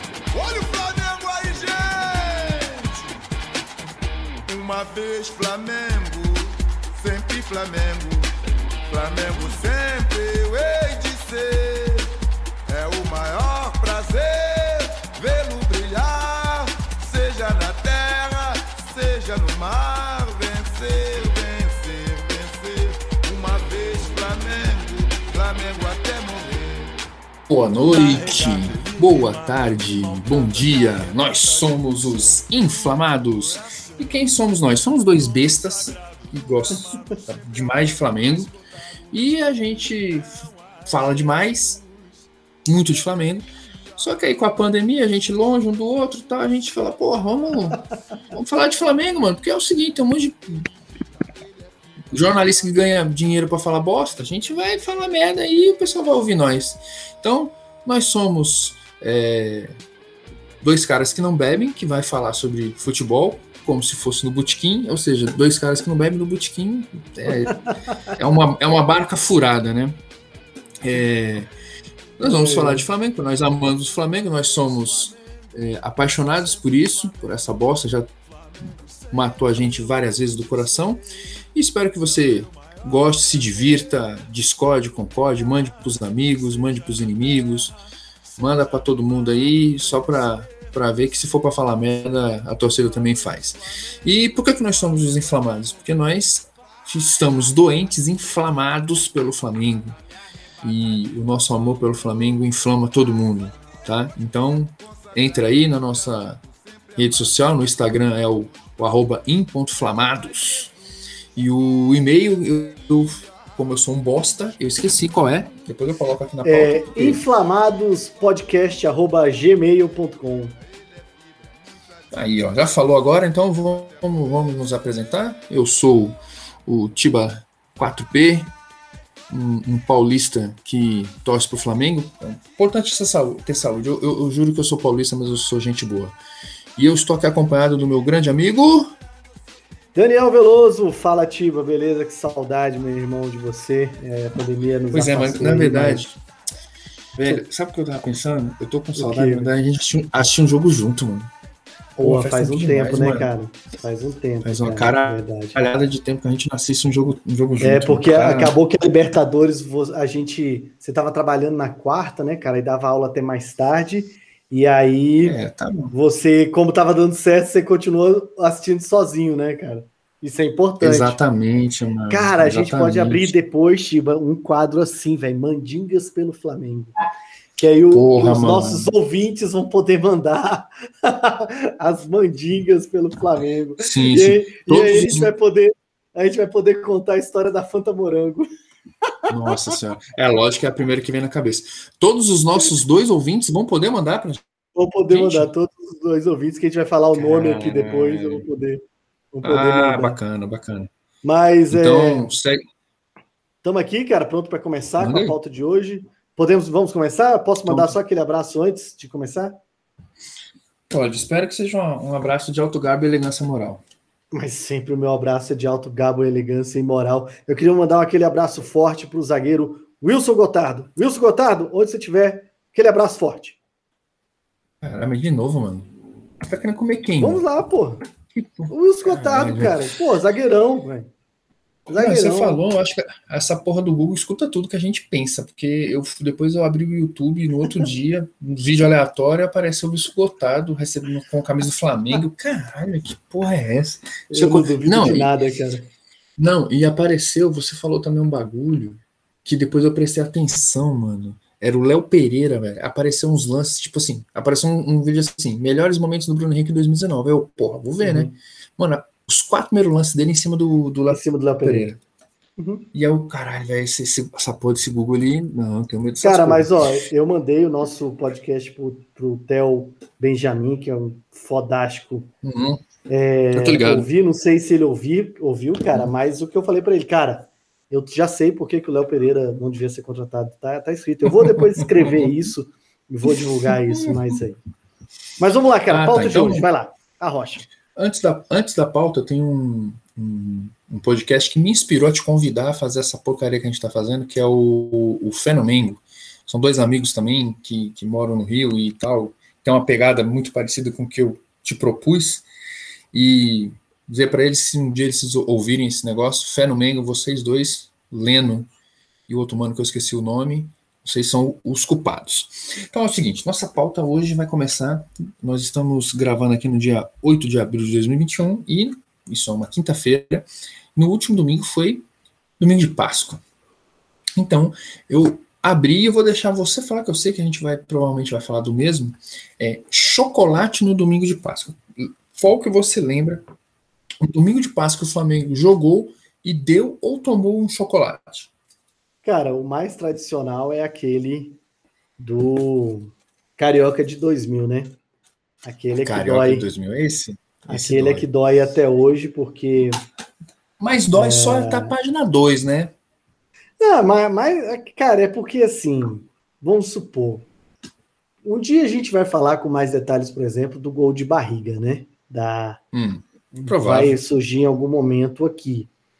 Uma vez Flamengo, sempre Flamengo. Flamengo sempre eu hei de ser. É o maior prazer vê-lo brilhar, seja na terra, seja no mar. Vencer, vencer, vencer. Uma vez Flamengo, Flamengo até morrer. Boa noite, boa tarde, bom dia. Nós somos os Inflamados. E quem somos nós? Somos dois bestas que gostam demais de Flamengo. E a gente fala demais, muito de Flamengo. Só que aí com a pandemia, a gente longe um do outro, tá? A gente fala, porra, vamos, vamos falar de Flamengo, mano. Porque é o seguinte, tem um monte de jornalista que ganha dinheiro para falar bosta, a gente vai falar merda e o pessoal vai ouvir nós. Então, nós somos é, dois caras que não bebem, que vai falar sobre futebol, como se fosse no botequim, ou seja, dois caras que não bebem no botequim, é, é, uma, é uma barca furada, né? É, nós vamos falar de Flamengo, nós amamos o Flamengo, nós somos é, apaixonados por isso, por essa bosta, já matou a gente várias vezes do coração, e espero que você goste, se divirta, discorde, concorde, mande para os amigos, mande para os inimigos, manda para todo mundo aí, só para para ver que se for para falar merda, a torcida também faz. E por que, que nós somos os inflamados? Porque nós estamos doentes, inflamados pelo Flamengo. E o nosso amor pelo Flamengo inflama todo mundo, tá? Então, entra aí na nossa rede social, no Instagram é o, o arroba in.flamados. E o e-mail, eu, como eu sou um bosta, eu esqueci qual é. Depois eu coloco aqui na pauta. É, inflamadospodcast.gmail.com Aí, ó, já falou agora, então vamos, vamos nos apresentar. Eu sou o Tiba 4P, um, um paulista que torce pro Flamengo. É importante ter saúde. Eu, eu, eu, juro que eu sou paulista, mas eu sou gente boa. E eu estou aqui acompanhado do meu grande amigo. Daniel Veloso, fala Tiba, beleza? Que saudade, meu irmão, de você. É, a pandemia nos Pois é, mas na verdade, velho, sabe o que eu tava pensando? Eu tô com saudade, da a gente assistir um jogo junto, mano. Pô, faz, faz um tempo, demais, né, mano. cara? Faz um tempo. Faz uma cara, caralhada de tempo que a gente não assiste um jogo, um jogo junto. É, porque cara. acabou que a Libertadores, a gente. Você tava trabalhando na quarta, né, cara? E dava aula até mais tarde. E aí, é, tá você, como tava dando certo, você continuou assistindo sozinho, né, cara? Isso é importante. Exatamente, mano. Cara, a Exatamente. gente pode abrir depois, Tiba, um quadro assim, velho. Mandingas pelo Flamengo. Que aí o, Porra, os mano. nossos ouvintes vão poder mandar as mandingas pelo Flamengo. Sim, e, sim. Aí, e aí a gente vai poder a gente vai poder contar a história da Fanta Morango. Nossa senhora. É lógico que é a primeira que vem na cabeça. Todos os nossos dois ouvintes vão poder mandar para Vou poder gente. mandar todos os dois ouvintes, que a gente vai falar o nome aqui depois, eu vou poder. Vou poder ah, mandar. bacana, bacana. Mas então, é... segue. Estamos aqui, cara, pronto para começar Manda com a pauta de hoje. Podemos, vamos começar? Posso mandar então, só aquele abraço antes de começar? Pode, espero que seja um, um abraço de alto gabo e elegância moral. Mas sempre o meu abraço é de alto gabo, elegância e moral. Eu queria mandar aquele abraço forte para o zagueiro Wilson Gotardo. Wilson Gotardo, onde você estiver, aquele abraço forte. Caramba, de novo, mano. Tá querendo comer quem? Vamos lá, pô. O Wilson Gotardo, cara. Pô, zagueirão, velho. Não, você falou, acho que essa porra do Google escuta tudo que a gente pensa, porque eu depois eu abri o YouTube e no outro dia, um vídeo aleatório, apareceu o esgotado recebendo com a camisa do Flamengo. Caralho, que porra é essa? Eu não duvido não, de nada, cara. Não, e apareceu, você falou também um bagulho que depois eu prestei atenção, mano. Era o Léo Pereira, velho. Apareceu uns lances, tipo assim, apareceu um, um, vídeo assim, melhores momentos do Bruno Henrique em 2019. Eu, porra, vou ver, né? uhum. né? Mano, os quatro primeiros lances dele em cima do, do, em cima do Léo Pereira. Uhum. E aí o caralho, velho, esse, esse, essa porra desse Google ali, não, tenho medo Cara, mas ó, eu mandei o nosso podcast pro, pro Theo Benjamin, que é um fodástico. Uhum. É, eu tô ligado. Ouvi, não sei se ele ouviu, ouviu, cara, uhum. mas o que eu falei para ele, cara, eu já sei por que, que o Léo Pereira não devia ser contratado, tá, tá escrito. Eu vou depois escrever isso e vou divulgar isso mais aí. Mas vamos lá, cara, ah, pauta tá, então... de hoje, vai lá, a rocha. Antes da, antes da pauta, tem um, um, um, podcast que me inspirou a te convidar a fazer essa porcaria que a gente está fazendo, que é o, o Fenomengo. São dois amigos também que, que moram no Rio e tal. Tem uma pegada muito parecida com o que eu te propus. E dizer para eles, se um dia eles ouvirem esse negócio, fé no Mengo, vocês dois, Leno e o outro mano que eu esqueci o nome, vocês são os culpados. Então é o seguinte, nossa pauta hoje vai começar, nós estamos gravando aqui no dia 8 de abril de 2021 e isso é uma quinta-feira, no último domingo foi domingo de Páscoa. Então, eu abri e eu vou deixar você falar, que eu sei que a gente vai provavelmente vai falar do mesmo, é chocolate no domingo de Páscoa. Qual que você lembra? No domingo de Páscoa o Flamengo jogou e deu ou tomou um chocolate? Cara, o mais tradicional é aquele do Carioca de 2000, né? Aquele é que Carioca dói. de 2000 é esse? esse aquele é dói. é que dói até hoje, porque. Mas dói é... só até a página 2, né? Não, mas, mas, cara, é porque assim, vamos supor. Um dia a gente vai falar com mais detalhes, por exemplo, do gol de barriga, né? Da, hum, vai surgir em algum momento aqui.